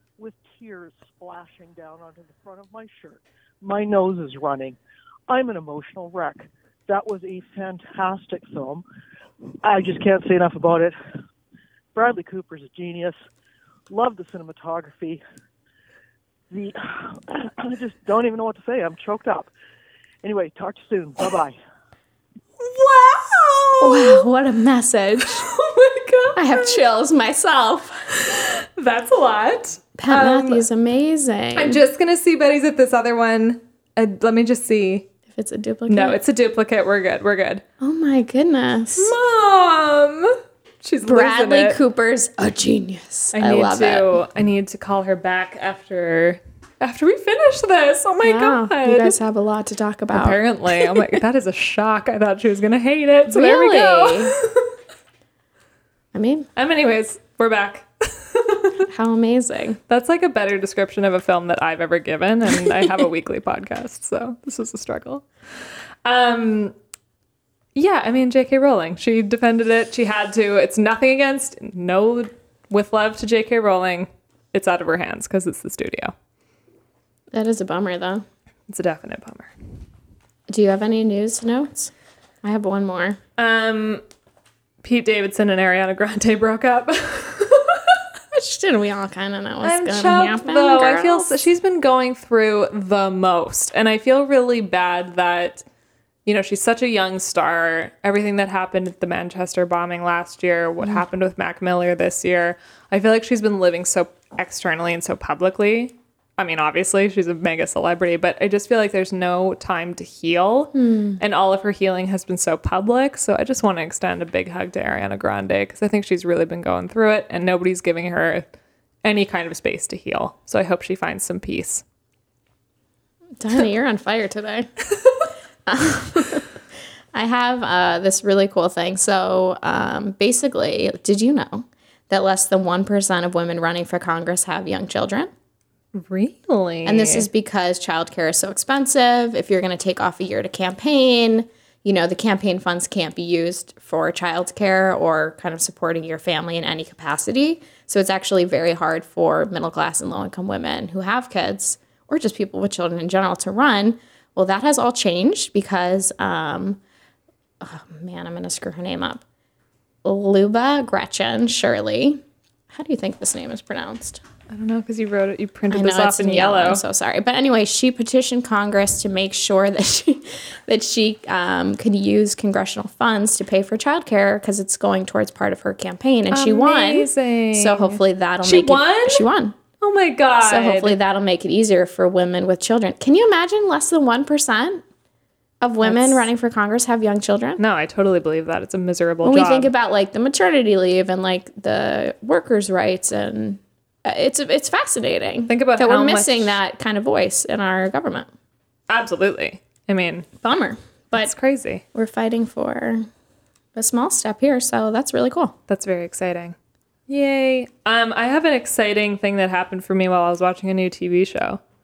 with tears splashing down onto the front of my shirt. My nose is running. I'm an emotional wreck. That was a fantastic film. I just can't say enough about it. Bradley Cooper's a genius. Love the cinematography. The I just don't even know what to say. I'm choked up. Anyway, talk to you soon. Bye bye. Wow! wow, what a message. Oh my I have chills myself. God. That's a lot. Pat Um, Matthews, amazing. I'm just going to see Betty's at this other one. Uh, let me just see. if it's a duplicate. No, it's a duplicate. We're good. We're good. Oh my goodness. Mom! She's losing Bradley it. Cooper's a genius. I, I need love it. to. Oh I need to call her back after after we finish this. Oh my Wow, god! you guys have a lot to talk about. Apparently, I'm like that is a shock. I thought she was gonna hate it. So there we Really? go. I mean, um. Anyways, we're back. how amazing. That's like a better description of a film that I've ever given, and I have a weekly podcast, so this is a struggle. Um. Yeah, I mean J.K. Rowling. She defended it. She had to. It's nothing against. No, with love to J.K. Rowling. It's out of her hands because it's the studio. That is a bummer, though. It's a definite bummer. Do you have any news notes? I have one more. Um, Pete Davidson and Ariana Grande broke up. Didn't we all kind of know what's I'm going to shocked happen? though. I feel girls? so, she's been going through the most, and I feel really bad that you know she's such a young star. Everything that happened at the Manchester bombing last year, Mm. what happened with Mac Miller this year, I feel like she's been living so externally and so publicly. I mean, obviously she's a mega celebrity, but I just feel like there's no time to heal, Hmm. and all of her healing has been so public. So I just want to extend a big hug to Ariana Grande because I think she's really been going through it, and nobody's giving her any kind of space to heal. So I hope she finds some peace. Tony, you're on fire today. I have uh, this really cool thing. So um, basically, did you know that less than 1% of women running for Congress have young children? Really? And this is because childcare is so expensive. If you're going to take off a year to campaign, you know, the campaign funds can't be used for childcare or kind of supporting your family in any capacity. So it's actually very hard for middle class and low income women who have kids or just people with children in general to run. Well, that has all changed because, um, oh man, I'm going to screw her name up. Luba Gretchen Shirley. How do you think this name is pronounced? I don't know because you wrote it, you printed I this know, off it's in yellow. I'm so sorry. But anyway, she petitioned Congress to make sure that she that she um, could use congressional funds to pay for childcare because it's going towards part of her campaign, and she won. Amazing. So hopefully that'll She make won? It, she won. oh my god! So hopefully that'll make it easier for women with children. Can you imagine less than one percent of women running for Congress have young children? no, I totally believe that. It's a miserable When we job. think about like the maternity leave and like the workers' rights and uh, it's it's fascinating. Think about that how we're much- missing that kind of voice in our government. Absolutely. I mean, Bummer, but it's crazy. we're fighting for a small step here, so that's really cool. That's very exciting. Yay! Um, I have an exciting thing that happened for me while I was watching a new TV show,